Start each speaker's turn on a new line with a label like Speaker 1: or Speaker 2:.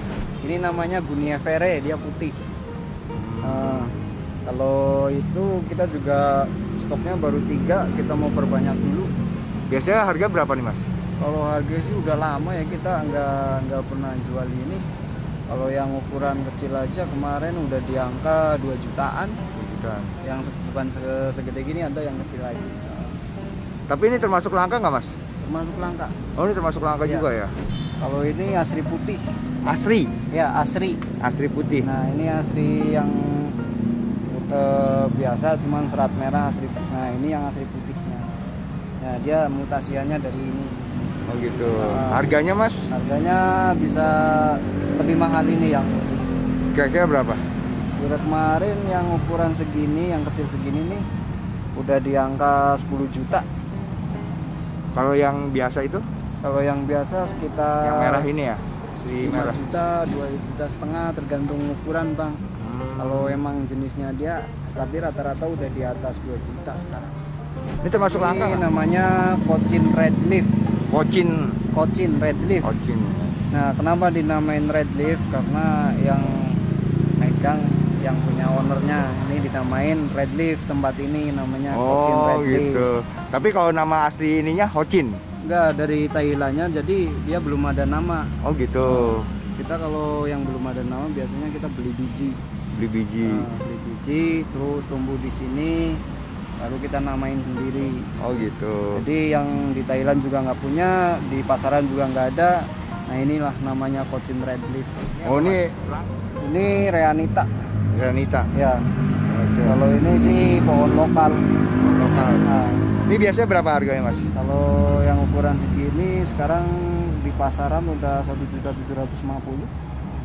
Speaker 1: Ini namanya Gunia Vere, dia putih. Nah, kalau itu kita juga stoknya baru tiga, kita mau perbanyak dulu.
Speaker 2: biasanya harga berapa nih mas?
Speaker 1: Kalau harga sih udah lama ya kita nggak nggak pernah jual ini. Kalau yang ukuran kecil aja kemarin udah di angka 2 jutaan.
Speaker 2: Bukan.
Speaker 1: Yang se- bukan se- segede gini ada yang kecil lagi.
Speaker 2: Tapi ini termasuk langka nggak mas?
Speaker 1: Termasuk langka.
Speaker 2: Oh ini termasuk langka
Speaker 1: Iya.
Speaker 2: juga ya?
Speaker 1: Kalau ini asri putih.
Speaker 2: Asri,
Speaker 1: Ya, asri.
Speaker 2: asri putih.
Speaker 1: Nah, ini asri yang eh, biasa cuman serat merah asri. Nah, ini yang asri putihnya. Nah, dia mutasiannya dari ini.
Speaker 2: Oh gitu.
Speaker 1: Ah.
Speaker 2: Harganya mas?
Speaker 1: Harganya bisa lebih mahal ini yang.
Speaker 2: Kira-kira berapa?
Speaker 1: Kira kemarin yang ukuran segini, yang kecil segini nih udah di angka 10 juta.
Speaker 2: Kalau yang biasa itu?
Speaker 1: Kalau yang biasa sekitar
Speaker 2: yang merah ini ya? Asri
Speaker 1: 5
Speaker 2: merah.
Speaker 1: juta, 2 juta setengah tergantung ukuran, Bang.
Speaker 2: Hmm.
Speaker 1: Kalau emang jenisnya dia tapi rata-rata udah di atas 2 juta sekarang.
Speaker 2: Ini termasuk langka
Speaker 1: Ini namanya Cochin Red Leaf.
Speaker 2: Kocin.
Speaker 1: Cochin Red Leaf.
Speaker 2: Kocin.
Speaker 1: Nah, kenapa dinamain Red Leaf? Karena yang megang yang punya ownernya ini dinamain Red Leaf tempat ini namanya
Speaker 2: Oh
Speaker 1: Red Leaf.
Speaker 2: gitu. Tapi kalau nama asli ininya Hocin.
Speaker 1: Enggak dari Thailandnya jadi dia belum ada nama.
Speaker 2: Oh gitu.
Speaker 1: Kita kalau yang belum ada nama biasanya kita beli biji.
Speaker 2: Beli biji.
Speaker 1: Nah, beli biji terus tumbuh di sini baru kita namain sendiri.
Speaker 2: Oh gitu.
Speaker 1: Jadi yang di Thailand juga nggak punya, di pasaran juga nggak ada. Nah inilah namanya Cochin Red Leaf.
Speaker 2: Oh ini
Speaker 1: Ini Reanita.
Speaker 2: Granita.
Speaker 1: Ya.
Speaker 2: Oke.
Speaker 1: Kalau ini sih pohon lokal.
Speaker 2: Lokal.
Speaker 1: Nah,
Speaker 2: Ini biasanya berapa harganya mas?
Speaker 1: kalau yang ukuran segini sekarang di pasaran udah 1.750.